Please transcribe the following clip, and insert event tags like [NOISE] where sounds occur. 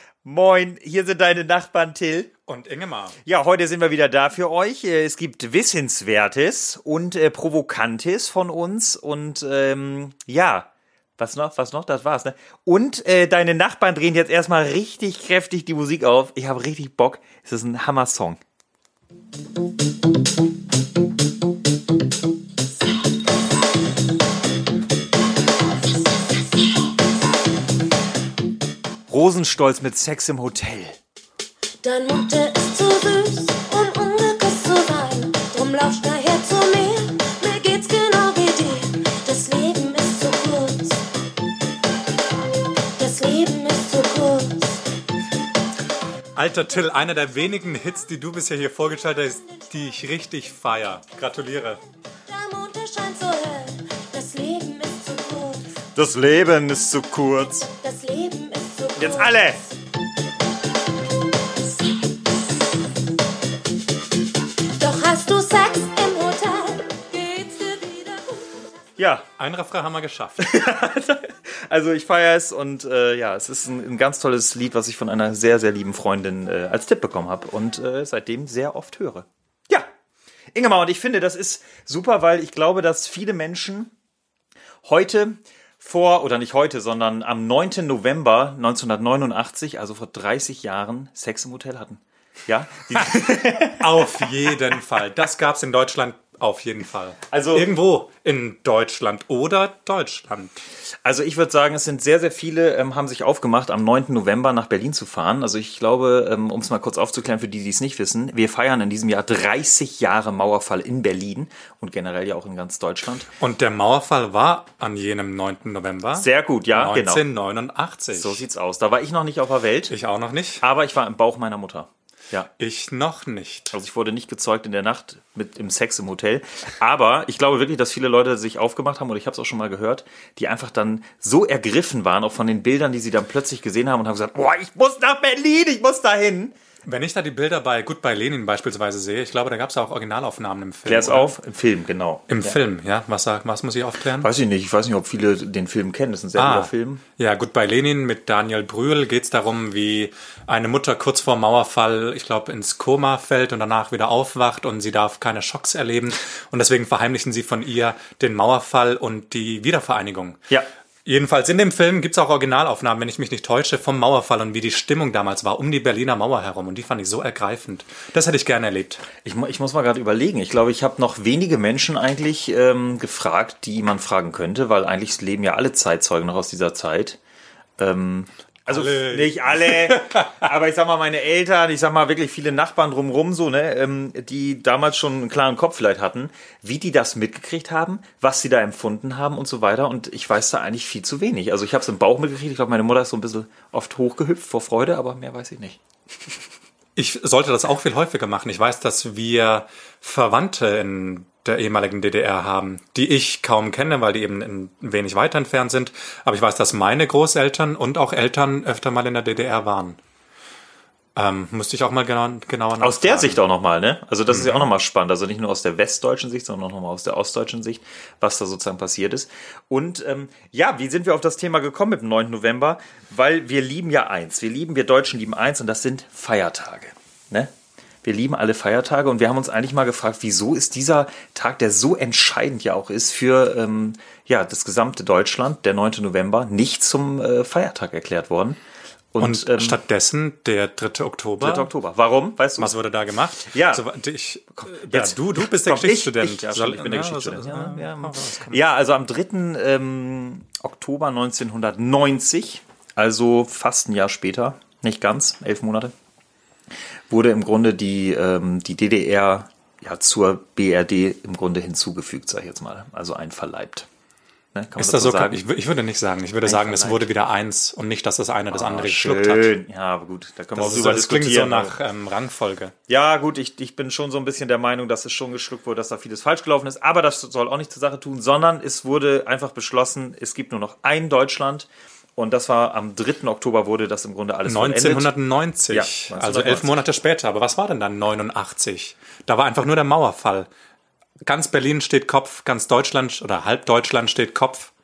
Moin, hier sind deine Nachbarn Till. Und Ingemar. Ja, heute sind wir wieder da für euch. Äh, Es gibt Wissenswertes und äh, Provokantes von uns und ähm, ja, was noch? Was noch? Das war's, ne? Und äh, deine Nachbarn drehen jetzt erstmal richtig kräftig die Musik auf. Ich habe richtig Bock. Es ist ein Hammer-Song. Rosenstolz mit Sex im Hotel. Dein Mund, der ist zu süß, um ungeküsst zu sein. Drum lauscht daher zu mir, mir geht's genau wie dir. Das Leben ist zu kurz. Das Leben ist zu kurz. Alter Till, einer der wenigen Hits, die du bisher hier vorgestellt hast, die ich richtig feier. Gratuliere. Der Mond, der scheint so hell. Das Leben ist zu kurz. Das Leben ist zu kurz. Jetzt alle! Doch hast du Sex im Hotel, geht's dir wieder gut. Ja, Ein Refrain haben wir geschafft. [LAUGHS] also ich feiere es und äh, ja, es ist ein, ein ganz tolles Lied, was ich von einer sehr, sehr lieben Freundin äh, als Tipp bekommen habe und äh, seitdem sehr oft höre. Ja, Ingemar, und ich finde, das ist super, weil ich glaube, dass viele Menschen heute vor, oder nicht heute, sondern am 9. November 1989, also vor 30 Jahren, Sex im Hotel hatten. Ja, [LAUGHS] auf jeden Fall. Das gab's in Deutschland auf jeden Fall. Also- Irgendwo in Deutschland oder Deutschland. Also ich würde sagen, es sind sehr, sehr viele, ähm, haben sich aufgemacht, am 9. November nach Berlin zu fahren. Also ich glaube, ähm, um es mal kurz aufzuklären für die, die es nicht wissen, wir feiern in diesem Jahr 30 Jahre Mauerfall in Berlin und generell ja auch in ganz Deutschland. Und der Mauerfall war an jenem 9. November Sehr gut, ja, genau. 1989. So sieht's aus. Da war ich noch nicht auf der Welt, ich auch noch nicht. aber ich war im Bauch meiner Mutter. Ja. Ich noch nicht. Also ich wurde nicht gezeugt in der Nacht mit im Sex im Hotel. Aber ich glaube wirklich, dass viele Leute sich aufgemacht haben, oder ich habe es auch schon mal gehört, die einfach dann so ergriffen waren, auch von den Bildern, die sie dann plötzlich gesehen haben und haben gesagt, boah, ich muss nach Berlin, ich muss dahin. Wenn ich da die Bilder bei Goodbye Lenin beispielsweise sehe, ich glaube, da gab es auch Originalaufnahmen im Film. Klär's oder? auf, im Film, genau. Im Film, ja. Was, was muss ich aufklären? Weiß ich nicht, ich weiß nicht, ob viele den Film kennen, das ist ein sehr guter Film. Ja, Goodbye Lenin mit Daniel Brühl geht es darum, wie eine Mutter kurz vor Mauerfall, ich glaube, ins Koma fällt und danach wieder aufwacht und sie darf keine Schocks erleben. Und deswegen verheimlichen sie von ihr den Mauerfall und die Wiedervereinigung. Ja. Jedenfalls in dem Film gibt es auch Originalaufnahmen, wenn ich mich nicht täusche, vom Mauerfall und wie die Stimmung damals war, um die Berliner Mauer herum. Und die fand ich so ergreifend. Das hätte ich gerne erlebt. Ich, ich muss mal gerade überlegen. Ich glaube, ich habe noch wenige Menschen eigentlich ähm, gefragt, die man fragen könnte, weil eigentlich leben ja alle Zeitzeugen noch aus dieser Zeit. Ähm, also Alle. nicht alle, [LAUGHS] aber ich sag mal meine Eltern, ich sag mal wirklich viele Nachbarn drumrum so, ne, ähm, die damals schon einen klaren Kopf vielleicht hatten, wie die das mitgekriegt haben, was sie da empfunden haben und so weiter. Und ich weiß da eigentlich viel zu wenig. Also ich habe es im Bauch mitgekriegt. Ich glaube, meine Mutter ist so ein bisschen oft hochgehüpft vor Freude, aber mehr weiß ich nicht. [LAUGHS] Ich sollte das auch viel häufiger machen. Ich weiß, dass wir Verwandte in der ehemaligen DDR haben, die ich kaum kenne, weil die eben ein wenig weiter entfernt sind. Aber ich weiß, dass meine Großeltern und auch Eltern öfter mal in der DDR waren. Ähm, musste ich auch mal genau, genauer nachfragen. Aus der Sicht auch nochmal, ne? Also das ist ja auch nochmal spannend. Also nicht nur aus der westdeutschen Sicht, sondern auch nochmal aus der ostdeutschen Sicht, was da sozusagen passiert ist. Und ähm, ja, wie sind wir auf das Thema gekommen mit dem 9. November? Weil wir lieben ja eins. Wir lieben, wir Deutschen lieben eins und das sind Feiertage. Ne? Wir lieben alle Feiertage und wir haben uns eigentlich mal gefragt, wieso ist dieser Tag, der so entscheidend ja auch ist für ähm, ja, das gesamte Deutschland, der 9. November, nicht zum äh, Feiertag erklärt worden. Und ähm, stattdessen der 3. Oktober. 3. Oktober. Warum? Weißt du? Was wurde da gemacht? Ja. So, ich, Jetzt- ja, du, du bist der Komm, Geschichtsstudent. Ich, ich, ja, Soll- ich bin der ja, Geschichtsstudent. Ja, ja. komm. ja, also am 3. Ähm, Oktober 1990, also fast ein Jahr später, nicht ganz, elf Monate, wurde im Grunde die, ähm, die DDR ja, zur BRD im Grunde hinzugefügt, sag ich jetzt mal. Also einverleibt. Ne, Ist das so so? sagen? Ich, ich würde nicht sagen. Ich würde sagen, es wurde wieder eins und nicht, dass das eine das andere Ah, geschluckt hat. schön. Ja, aber gut, da können wir auch Das, drüber das klingt so nach ähm, Rangfolge. Ja, gut, ich, ich bin schon so ein bisschen der Meinung, dass es schon geschluckt wurde, dass da vieles falsch gelaufen ist. Aber das soll auch nicht zur Sache tun, sondern es wurde einfach beschlossen, es gibt nur noch ein Deutschland. Und das war am 3. Oktober wurde das im Grunde alles vollendet. 1990, Ja, also 1990. elf Monate später. Aber was war denn dann 89? Da war einfach nur der Mauerfall. Ganz Berlin steht Kopf, ganz Deutschland oder halb Deutschland steht Kopf.